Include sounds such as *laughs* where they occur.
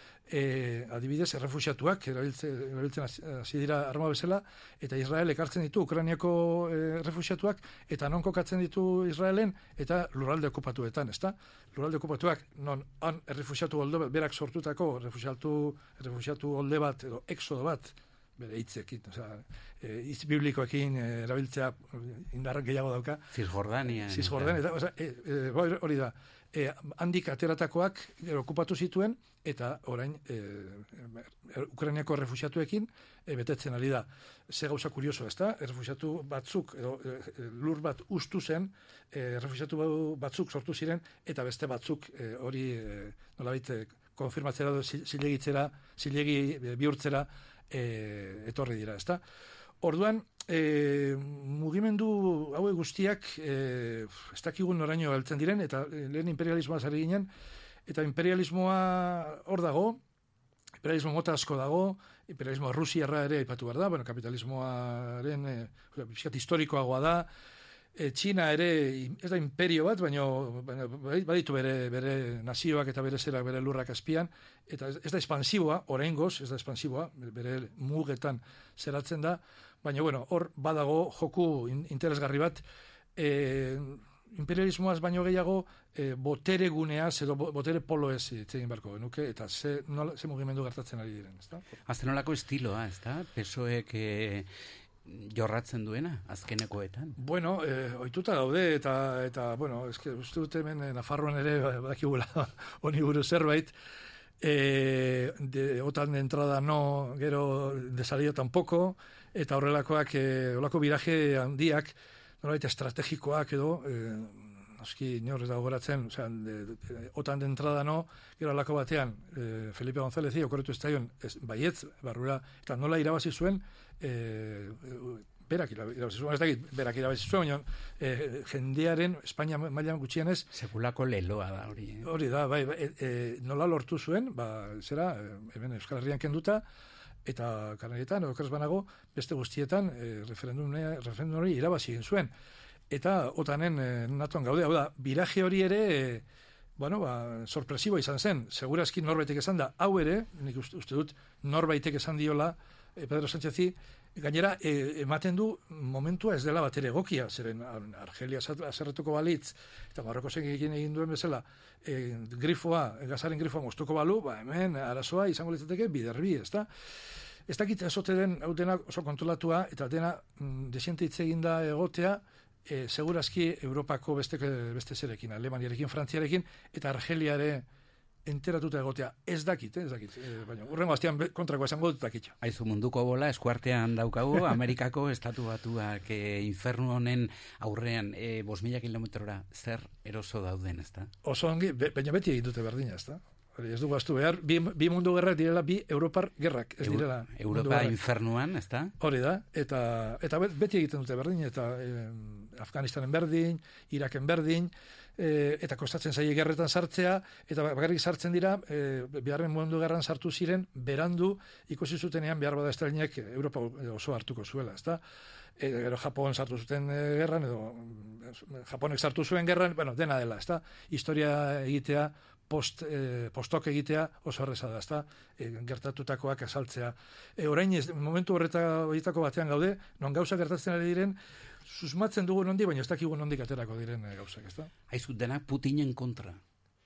e, adibidez, errefusiatuak erabiltzen, erabiltzen hasi- dira arma bezala, eta Israel ekartzen ditu Ukrainiako e, errefusiatuak, eta non kokatzen ditu Israelen, eta lurralde okupatuetan, ezta? Lurralde okupatuak, non han errefusiatu holde bat, berak sortutako errefusiatu, errefusiatu holde bat, edo exodo bat, bere hitzekin, osea, e, hitz biblikoekin e, erabiltzea indar gehiago dauka. Cisjordania. Cisjordania, eta, osea, e, e, hori da, e, handik ateratakoak gero okupatu zituen, eta orain e, e, Ukrainiako refusiatuekin e, betetzen ari da. Ze gauza kurioso, ezta? Refusiatu batzuk, edo e, lur bat ustu zen, e, refusiatu batzuk sortu ziren, eta beste batzuk e, hori e, nolabait konfirmatzera, zilegitzera, zilegi bihurtzera e, etorri dira, ezta? Orduan, e, mugimendu hauek guztiak e, ez dakigun noraino heltzen diren, eta lehen imperialismoa zari ginen, eta imperialismoa hor dago, imperialismo mota asko dago, imperialismo rusiarra ere aipatu behar da, bueno, kapitalismoaren e, historikoagoa da, e, China ere, ez da imperio bat, baina baditu bere, bere nazioak eta bere zerak bere lurrak azpian, eta ez, da espansiboa, oraingoz, ez da espansiboa, bere mugetan zeratzen da, baina bueno, hor badago joku interesgarri bat, e, imperialismoaz baino gehiago e, botere guneaz edo botere polo ez itzegin barko genuke, eta ze, nola, ze mugimendu gertatzen ari diren, ezta? Azten nolako estiloa, ezta? Pesoek e, jorratzen duena, azkenekoetan? Bueno, e, oituta daude, eta, eta bueno, eske, uste dut hemen Nafarroan ere badakigula *laughs* honi buru zerbait, e, de, otan de entrada no, gero de salida tampoco, eta horrelakoak, e, horrelako biraje handiak, norbait estrategikoak edo, eh, aski inor ez da gogoratzen, o sea, de, de, otan de entrada no, gero alako batean, eh, Felipe González zi, okorretu estaion, ez, baietz, barrura, eta nola irabazi zuen, eh, berak irabazi zuen, ez dakit, berak irabazi zuen, eh, jendearen, Espainia mailan gutxienez, sekulako leloa da hori. Eh? Hori da, bai, bai eh, nola lortu zuen, ba, zera, eh, hemen Euskal Herrian kenduta, eta kanaretan, okeraz banago, beste guztietan e, referendum hori irabazi egin zuen. Eta otanen e, natuan gaude, hau da, biraje hori ere, e, bueno, ba, sorpresibo izan zen, segurazki norbaitek esan da, hau ere, nik uste, uste dut, norbaitek esan diola, e, Pedro Sánchezi, gainera, e, ematen du momentua ez dela bat ere egokia, zeren Argelia zerretuko balitz, eta Marroko egin egin duen bezala, e, grifoa, gazaren grifoa moztuko balu, ba, hemen, arazoa, izango litzateke, biderbi, ez da? Ez dakit ezote den, hau dena oso kontrolatua, eta dena mm, desiente hitz da egotea, e, segurazki Europako beste, beste zerekin, Alemaniarekin, Frantziarekin, eta Argeliare enteratuta egotea. Ez dakit, eh, ez dakit. E, baina, urrengo astean kontrako esango dut dakitxo. Aizu munduko bola, eskuartean daukagu, *laughs* Amerikako estatu batuak e, infernu honen aurrean, e, bos mila kilometrora, zer eroso dauden, ez da? Oso ongi, baina beti egin dute berdina, ez da? Ez du gaztu behar, bi, bi mundu gerrak direla, bi Europar gerrak, ez direla. Europa infernuan, ez da? Hori da, eta, eta beti egiten dute berdin, eta eh, Afganistanen berdin, Iraken berdin, eh, eta kostatzen zaie gerretan sartzea, eta bakarrik sartzen dira, eh, biharren mundu gerran sartu ziren, berandu, ikusi zutenean behar bada estrainek Europa oso hartuko zuela, ez da? E, gero Japon sartu zuten e, gerran, edo Japonek sartu zuen gerran, bueno, dena dela, ez da? Historia egitea post, e, postok egitea oso horreza da, ezta? E, gertatutakoak azaltzea. E, orain ez, momentu horreta horietako batean gaude, non gauza gertatzen ari diren, susmatzen dugu nondi, baina ez dakigu nondik aterako diren e, gauzak, ezta? Aizut denak Putinen kontra.